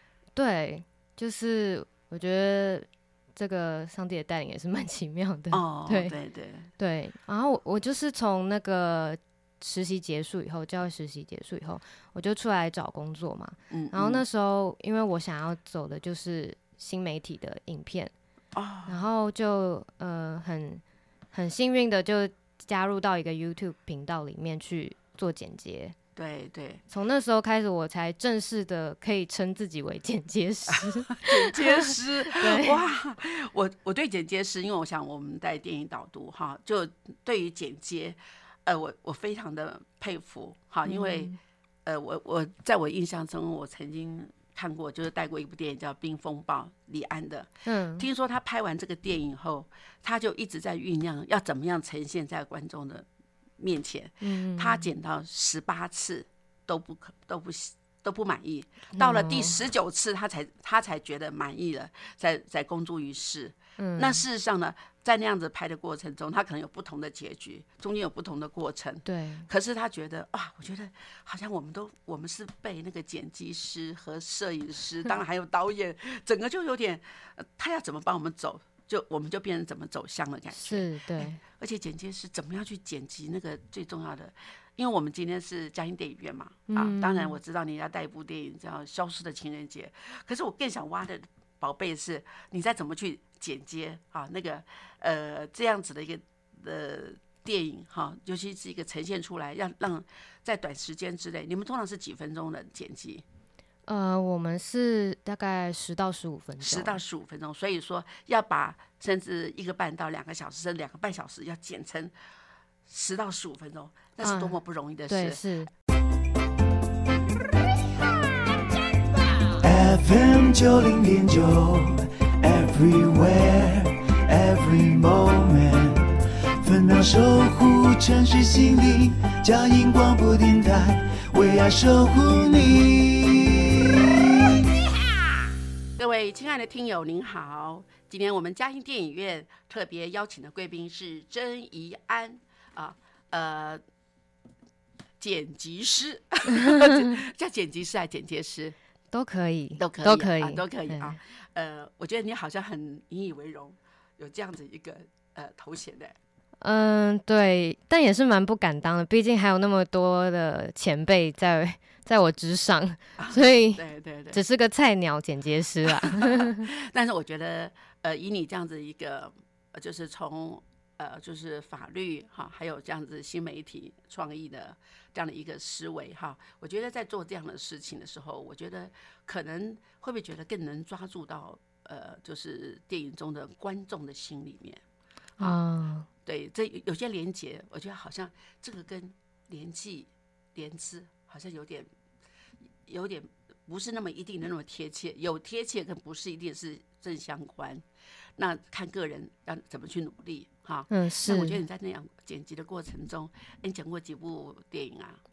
对，就是我觉得这个上帝的带领也是蛮奇妙的，哦，对。对对，对，然后我我就是从那个实习结束以后，教育实习结束以后，我就出来找工作嘛。嗯，然后嗯。那时候，因为我想要走的就是新媒体的影片，哦，然后就呃很很幸运的就加入到一个 YouTube 频道里面去做剪接。对对，从那时候开始，我才正式的可以称自己为剪接师。剪接师，对。哇，我我对剪接师，因为我想我们在电影导读哈，就对于剪接，呃，我我非常的佩服哈，因为、嗯。呃，我我在我印象中，我曾经看过，就是带过一部电影叫《冰风暴》，李安的。嗯，听说他拍完这个电影后，他就一直在酝酿要怎么样呈现在观众的面前。嗯他剪到十八次都不可都不都不满意，到了第哦十九次他才他才觉得满意了，才才公诸于世。嗯那事实上呢，在那样子拍的过程中，他可能有不同的结局，中间有不同的过程。对，可是他觉得啊，我觉得好像我们都我们是被那个剪辑师和摄影师，当然还有导演，整个就有点，呃他要怎么帮我们走，就我们就变成怎么走向的感觉。是，对，而且剪辑师怎么样去剪辑那个最重要的，因为我们今天是嘉兴电影院嘛，啊，当然我知道你要带一部电影叫《消失的情人节》，可是我更想挖的宝贝是，你再怎么去剪接啊，那个呃这样子的一个呃电影哈，尤其是一个呈现出来，让让在短时间之内，你们通常是几分钟的剪辑？呃，我们是大概十到十五分钟，十到十五分钟，所以说要把甚至一个半到两个小时，甚至两个半小时要剪成十到十五分钟，那是多么不容易的对，事。是 FM 九零点九，Everywhere Every Moment，分秒守护城市心灵，佳音广播电台为爱守护你。各位亲爱的听友，您好！今天我们嘉兴电影院特别邀请的贵宾是甄怡安啊，呃，剪辑师，叫剪辑师还剪接师？都可以，都可以，都可以，啊、都可以啊。呃，我觉得你好像很引以为荣，有这样子一个呃头衔的。嗯，对，但也是蛮不敢当的，毕竟还有那么多的前辈在在我之上，所以对对对。只是个菜鸟剪接师啊。但是我觉得，呃，以你这样子一个，呃就是从呃，就是法律哈，还有这样子新媒体创意的这样的一个思维哈，我觉得在做这样的事情的时候，我觉得可能会不会觉得更能抓住到呃，就是电影中的观众的心里面。啊，对，这有些连结，我觉得好像这个跟年纪、年资好像有点有点不是那么一定的那么贴切，有贴切跟不是一定是正相关。那看个人要怎么去努力哈。嗯，那我觉得你在那样剪辑的过程中，你剪过几部电影啊？